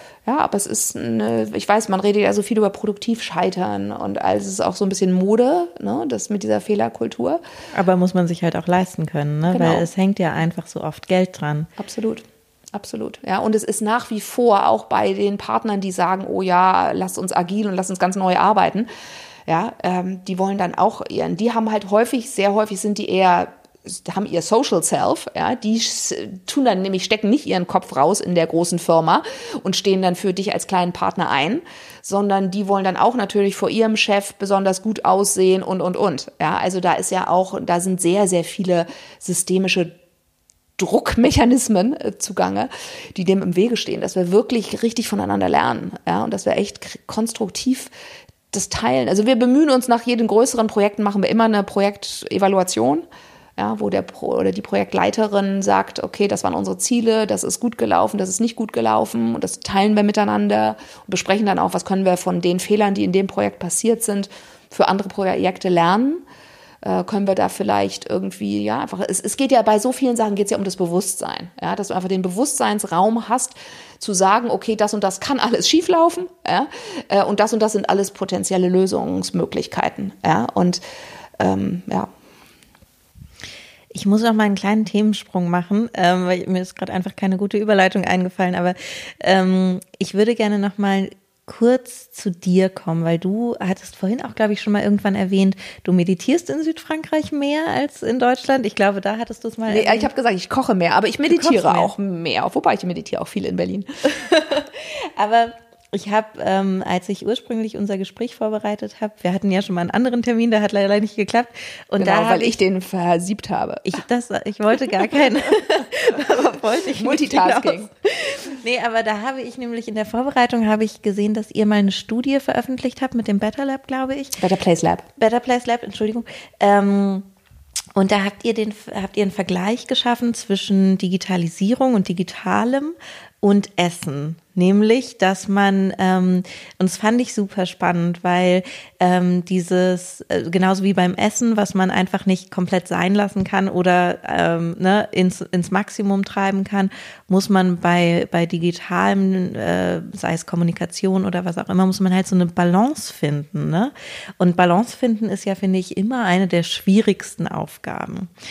ja, aber es ist, eine, ich weiß, man redet ja so viel über Produktivscheitern und alles ist auch so ein bisschen Mode, ne, das mit dieser Fehlerkultur. Aber muss man sich halt auch leisten können, ne? Genau. weil es hängt ja einfach so oft Geld dran. Absolut. Absolut. Ja, und es ist nach wie vor auch bei den Partnern, die sagen, oh ja, lass uns agil und lass uns ganz neu arbeiten. Ja, ähm, die wollen dann auch ihren, die haben halt häufig, sehr häufig sind die eher haben ihr Social Self, ja, die tun dann nämlich, stecken nicht ihren Kopf raus in der großen Firma und stehen dann für dich als kleinen Partner ein, sondern die wollen dann auch natürlich vor ihrem Chef besonders gut aussehen und, und, und. Ja, also da ist ja auch, da sind sehr, sehr viele systemische Druckmechanismen äh, zugange, die dem im Wege stehen, dass wir wirklich richtig voneinander lernen, ja, und dass wir echt konstruktiv das teilen. Also wir bemühen uns nach jedem größeren Projekten machen wir immer eine Projektevaluation, ja, wo der Pro oder die Projektleiterin sagt, okay, das waren unsere Ziele, das ist gut gelaufen, das ist nicht gut gelaufen und das teilen wir miteinander und besprechen dann auch, was können wir von den Fehlern, die in dem Projekt passiert sind, für andere Projekte lernen. Äh, können wir da vielleicht irgendwie, ja, einfach, es, es geht ja bei so vielen Sachen geht es ja um das Bewusstsein, ja, dass du einfach den Bewusstseinsraum hast, zu sagen, okay, das und das kann alles schieflaufen, ja, äh, und das und das sind alles potenzielle Lösungsmöglichkeiten, ja, und ähm, ja, ich muss noch mal einen kleinen Themensprung machen, ähm, weil mir ist gerade einfach keine gute Überleitung eingefallen. Aber ähm, ich würde gerne noch mal kurz zu dir kommen, weil du hattest vorhin auch, glaube ich, schon mal irgendwann erwähnt, du meditierst in Südfrankreich mehr als in Deutschland. Ich glaube, da hattest du es mal. Nee, erwähnt. ich habe gesagt, ich koche mehr, aber ich meditiere mehr. auch mehr. Wobei ich meditiere auch viel in Berlin. Aber ich habe, ähm, als ich ursprünglich unser Gespräch vorbereitet habe, wir hatten ja schon mal einen anderen Termin, der hat leider nicht geklappt. Und Genau, da weil habe ich den versiebt habe. Ich, das, ich wollte gar keinen. Wollte ich Multitasking. Nee, aber da habe ich nämlich in der Vorbereitung habe ich gesehen, dass ihr mal eine Studie veröffentlicht habt mit dem Better Lab, glaube ich. Better Place Lab. Better Place Lab, Entschuldigung. Ähm, und da habt ihr den, habt ihr einen Vergleich geschaffen zwischen Digitalisierung und Digitalem und Essen. Nämlich, dass man, ähm, und das fand ich super spannend, weil ähm, dieses, äh, genauso wie beim Essen, was man einfach nicht komplett sein lassen kann oder ähm, ne, ins, ins Maximum treiben kann, muss man bei, bei digitalem, äh, sei es Kommunikation oder was auch immer, muss man halt so eine Balance finden. Ne? Und Balance finden ist ja, finde ich, immer eine der schwierigsten Aufgaben.